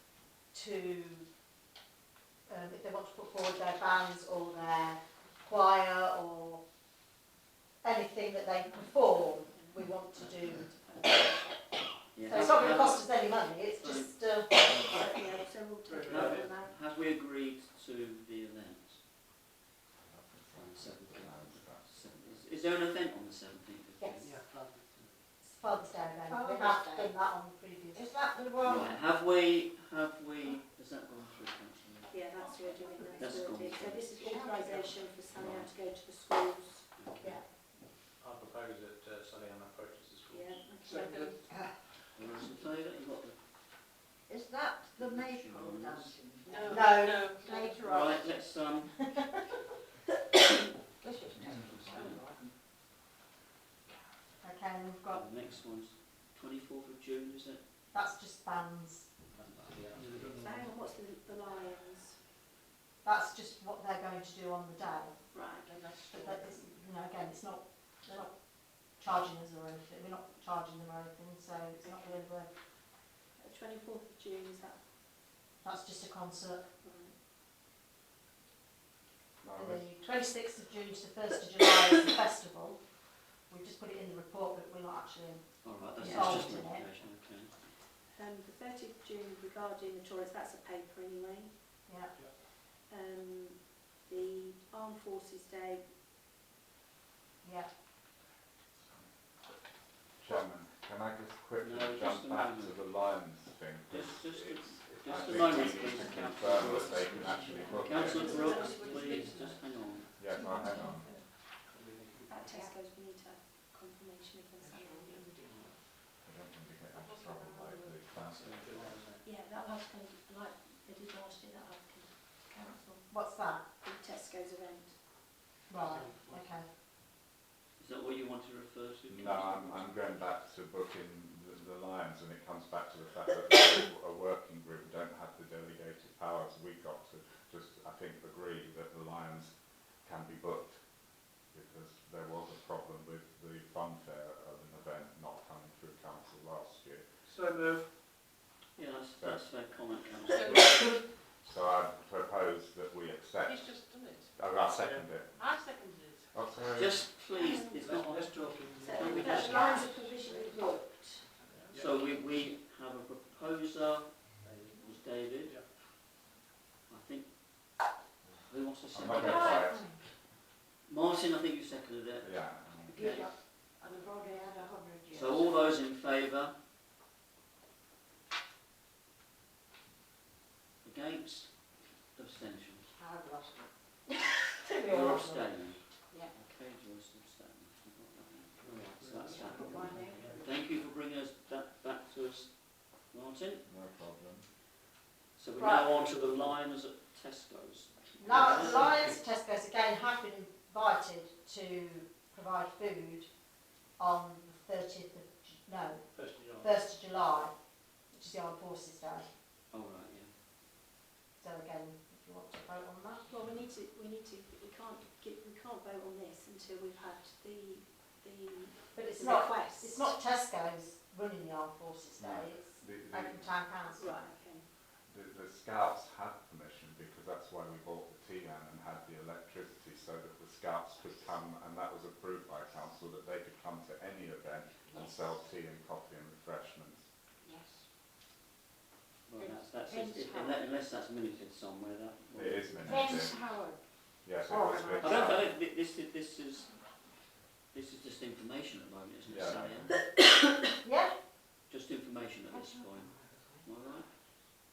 to, um, if they want to put forward their bands or their choir or anything that they perform, we want to do. So it's not going to cost us any money, it's just, uh, Have we agreed to the event? On the 7th Is- Is there an event on the seventeenth? Yes. Father's Day event, we have done that on the previous. Is that the one? Um, Right, have we, have we, has that gone through council? Yeah, that's what we're doing, That's that's what we're cool. doing. So this is authorisation for Sanya to go to the schools. Yeah. I propose that uh, Sally-Anne approaches the school. Yeah. All those in favour, you've got the... Is that the maple dancing? No, Later on. Right, let's, um, This is taking so long. Okay, and we've got, the next one's twenty-fourth of June, is it? that's just bands, Mm-hmm. Hang on, what's the, the Lions? that's just what they're going to do on the day. Right, But that is, you know, again, it's not, they're not charging us or anything, we're not charging them or anything, so it's not really, worth- twenty-fourth of June, is that that's just a concert. right? The twenty-sixth of June to the first of July is the festival. We've just put it in the report, but we're not actually, All right, that's Yeah. that's just an Yeah. application, okay. Um, the thirtieth of June regarding the tourists, that's a paper anyway. yeah, Um, the Armed Forces Day, yeah, Chairman, can I just quickly No, just a jump back moment. to the Lions thing? Just- just- It's- it's- just I a think moment, we need please, to Councillor confirm Brooks. that they can actually book Councillor it. Brooks, please, just hang on. Yeah, no, hang on. that Tesco's, we need to have confirmation against that. I don't think we get into trouble by the council. Yeah, that was kind of like, they did last year, that was kind of council, what's that? the Tesco's event. Right, okay, Is that what you want to refer to? No, I'm, Councillor Brooks? I'm going back to booking the, the Lions and it comes back to the fact that a- a working group don't have the delegated powers. We got to just, I think, agree that the Lions can be booked because there was a problem with the funfair of an event not coming through council last year. So move. Yeah, that's, that's fair comment, councillor Brooks. So I propose that we accept. He's just done it. Oh, I second it. I seconded it. Oh, sorry. Just please, it's not on. Let's talk in. So Can we that's just- lines of provision booked. So we, we have a proposer, was David. Yeah. I think, who wants to I'm second not going to it? buy it. Martin, I think you seconded it. Yeah. Okay. And I've already had a hundred years. So all those in favour? Against? Abstentions? I've lost it. You're abstaining? Yeah. Okay, Joyce, abstaining. Right, so that's that. Thank you for bringing us that back to us, Martin. No problem. So we're Right. now on to the Lions at Tesco's. Now, Lions Tesco's again have been invited to provide food on the thirtieth of, Ju- no, First of July. first of July, which is the Armed Forces Day. All right, yeah. So again, if you want to vote on that. Well, we need to, we need to, we can't get, we can't vote on this until we've had the, the But it's not, request. it's not Tesco's running the armed forces day, it's The, the, Oakham Town Council. Right, okay. the, the scouts had permission because that's why we bought the TLAN and had the electricity so that the scouts could come and that was approved by council that they could come to any event and sell tea and coffee and refreshments. Well, that's, that's, if- unless, unless that's minuted somewhere, that. It is Vince minuted. Howard. Yes, it Oh, was. I and don't, I Vince. don't, thi- this is, this is, this is just information at the moment, isn't it, Yeah. Sally? Ann? Yeah, Just information at this point, am I right?